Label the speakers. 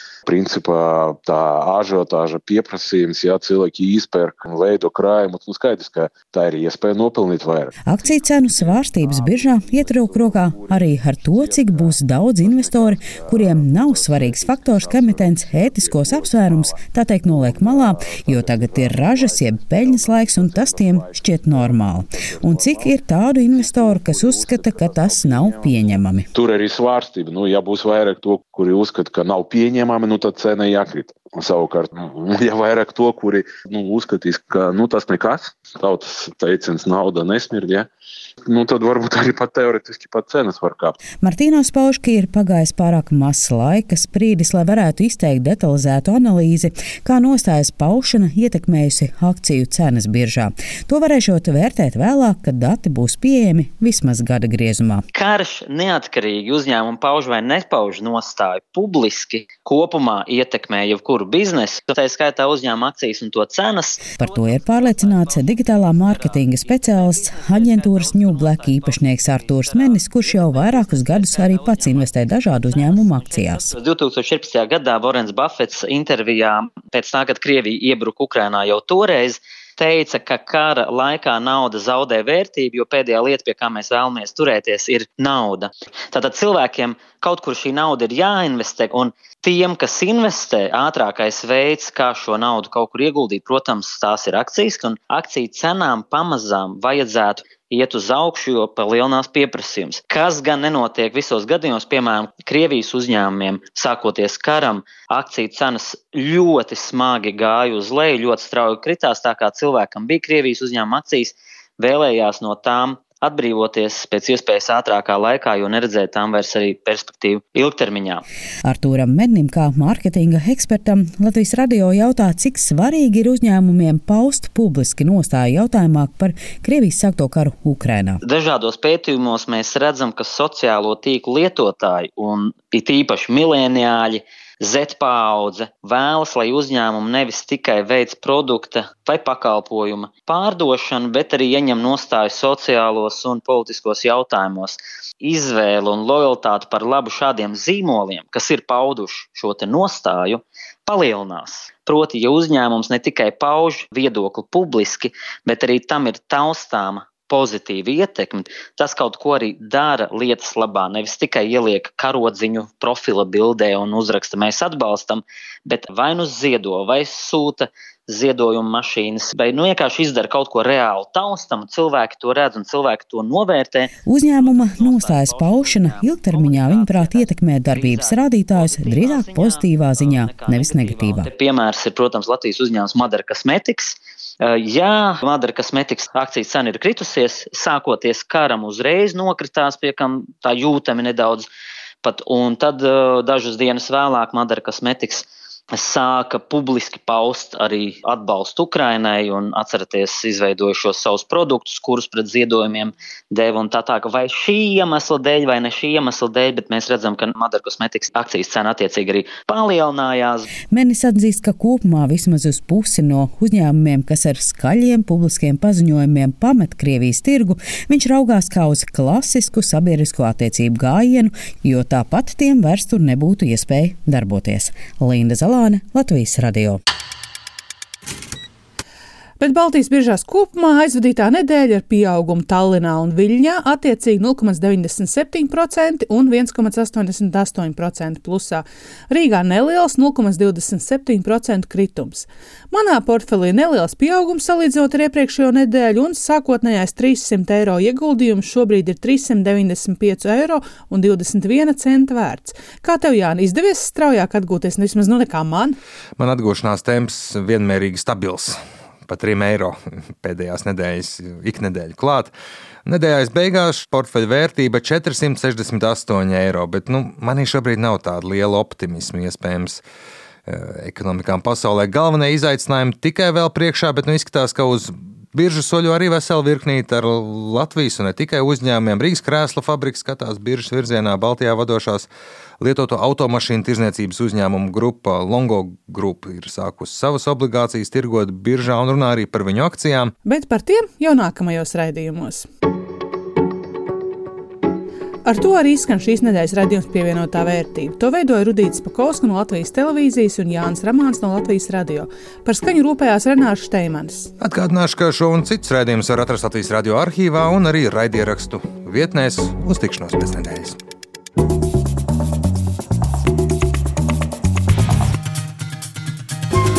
Speaker 1: principā tā ažiotāža pieprasījums, ja cilvēki izpērk un veido krājumus, nu skaidrs, ka tā ir iespēja nopelnīt vairāk.
Speaker 2: Akciju cenu svārstības biržā iet roku rokā arī ar to, cik būs daudz investori, kuriem nav svarīgs faktors, ka emitents ētiskos apsvērums tā teikt noliek malā, jo tagad ir ražas jeb peļņas laiks un tas tiem šķiet normāli. Un cik ir tādu investoru, kas uzskata, ka tas nav pieņemami?
Speaker 1: Tur arī svārstība. Nu, ja būs vairāk to, kuri uzskata, ka nav pieņemami, nu, nu tad cena jākrīt. Savukārt, nu, ja vairāk to, kuri nu, uzskatīs, ka nu, tas nekas, tautas teiciens, nauda nesmird, ja, nu, tad varbūt arī pat teoretiski pat cenas var kāpt.
Speaker 2: Martīnos pauž, ka ir pagājis pārāk mazs laika sprīdis, lai varētu izteikt detalizētu analīzi, kā nostājas paušana ietekmējusi akciju cenas biržā. To varēšot vērtēt vēlāk, kad dati būs pieejami vismaz gada griezumā.
Speaker 3: Karš neatkarīgi uzņēmumu pauž vai nepauž nostāju publiski kopumā ietekmē jebkuru biznesu, tā skaitā uzņēmuma akcijas un to cenas.
Speaker 2: Par to ir pārliecināts digitālā mārketinga speciālists aģentūras New Black īpašnieks Artūrs Menis, kurš jau vairākus gadus arī pats investē dažādu uzņēmumu akcijās.
Speaker 3: 2014. gadā Vorens Buffets intervijā pēc tā, kad Krievija iebruka Ukrainā jau toreiz, teica, ka kara laikā nauda zaudē vērtību, jo pēdējā lieta, pie kā mēs vēlamies turēties, ir nauda. Tātad cilvēkiem kaut kur šī nauda ir jāinvestē, un tiem, kas investē, ātrākais veids, kā šo naudu kaut kur ieguldīt, protams, tās ir akcijas, un akciju cenām pamazām vajadzētu iet uz augšu, jo palielinās pieprasījums. Kas gan nenotiek visos gadījumos, piemēram, Krievijas uzņēmumiem, sākoties karam, akciju cenas ļoti smagi gāja uz leju, ļoti strauji kritās, tā kā cilvēkam bija Krievijas uzņēmuma akcijas, vēlējās no tām atbrīvoties pēc iespējas ātrākā laikā, jo neredzēt tam vairs arī perspektīvu ilgtermiņā.
Speaker 2: Artūram Mednim, kā mārketinga ekspertam, Latvijas radio jautā, cik svarīgi ir uzņēmumiem paust publiski nostāju jautājumā par Krievijas sākto karu Ukrainā.
Speaker 3: Dažādos pētījumos mēs redzam, ka sociālo tīklu lietotāji un it īpaši mileniāļi Z paudze vēlas, lai uzņēmumi nevis tikai veic produkta vai pakalpojuma pārdošanu, bet arī ieņem nostāju sociālos un politiskos jautājumos. Izvēle un lojalitāte par labu šādiem zīmoliem, kas ir pauduši šo nostāju, palielinās. Proti, ja uzņēmums ne tikai pauž viedokli publiski, bet arī tam ir taustāma pozitīvu ietekmi, tas kaut ko arī dara lietas labā. Nevis tikai ieliek karodziņu profila bildē un uzraksta, mēs atbalstam, bet vai nu ziedo, vai sūta ziedojuma mašīnas, vai nu vienkārši izdara kaut ko reāli taustamu, cilvēki to redz un cilvēki to novērtē.
Speaker 2: Uzņēmuma nostājas paušana ilgtermiņā, viņuprāt, ietekmē darbības rādītājus drīzāk pozitīvā ziņā, nevis negatīvā.
Speaker 3: Piemērs ir, protams, Latvijas uzņēmums Madara Cosmetics. Ja Madara Cosmetics akcijas cena ir kritusies, sākoties karam uzreiz nokritās, pie kam tā jūtami nedaudz pat, un tad dažas dienas vēlāk Madara Cosmetics sāka publiski paust arī atbalstu Ukrainai un atceraties, izveidojušos savus produktus, kurus pret ziedojumiem deva un tā tā, ka vai šī iemesla dēļ vai ne šī iemesla dēļ, bet mēs redzam, ka Madara kosmetikas akcijas cena attiecīgi arī palielinājās.
Speaker 2: Menis atzīst, ka kopumā vismaz uz pusi no uzņēmumiem, kas ar skaļiem publiskiem paziņojumiem pamet Krievijas tirgu, viņš raugās kā uz klasisku sabiedrisko attiecību gājienu, jo tāpat tiem vairs tur nebūtu iespēja darboties. Linda Zalā Kalāne, Latvijas radio.
Speaker 4: Bet Baltijas biržās kopumā aizvadītā nedēļa ar pieaugumu Tallinā un Viļņā attiecīgi 0,97% un 1,88% plusā. Rīgā neliels 0,27% kritums. Manā portfelī neliels pieaugums salīdzinot ar iepriekšējo nedēļu, un sākotnējais 300 eiro ieguldījums šobrīd ir 395 eiro un 21 centa vērts. Kā tev, Jāni, izdevies straujāk atgūties, vismaz nu nekā man?
Speaker 5: Man atgūšanās temps vienmērīgi stabils pa 3 eiro pēdējās nedēļas, iknedēļa klāt. Nedēļas beigās portfeļa vērtība 468 eiro, bet nu, manī šobrīd nav tāda liela optimisma iespējams. Eh, ekonomikām pasaulē galvenie izaicinājumi tikai vēl priekšā, bet nu, izskatās, ka uz Biržu soļo arī vesela virknīte ar Latvijas un ne tikai uzņēmumiem. Rīgas krēsla fabriks skatās biržas virzienā, Baltijā vadošās lietoto automašīnu tirzniecības uzņēmumu grupa Longo Group ir sākusi savas obligācijas tirgot biržā un runā arī par viņu akcijām.
Speaker 4: Bet par tiem jau nākamajos raidījumos. Ar to arī skan šīs nedēļas raidījums pievienotā vērtība. To veidoja Rudīts Pakausks no Latvijas televīzijas un Jānis Ramāns no Latvijas radio. Par skaņu rūpējās Renārs Steimans.
Speaker 5: Atgādināšu, ka šo un citus raidījumus var atrast Latvijas radio arhīvā un arī raidierakstu vietnēs uz tikšanos pēc nedēļas.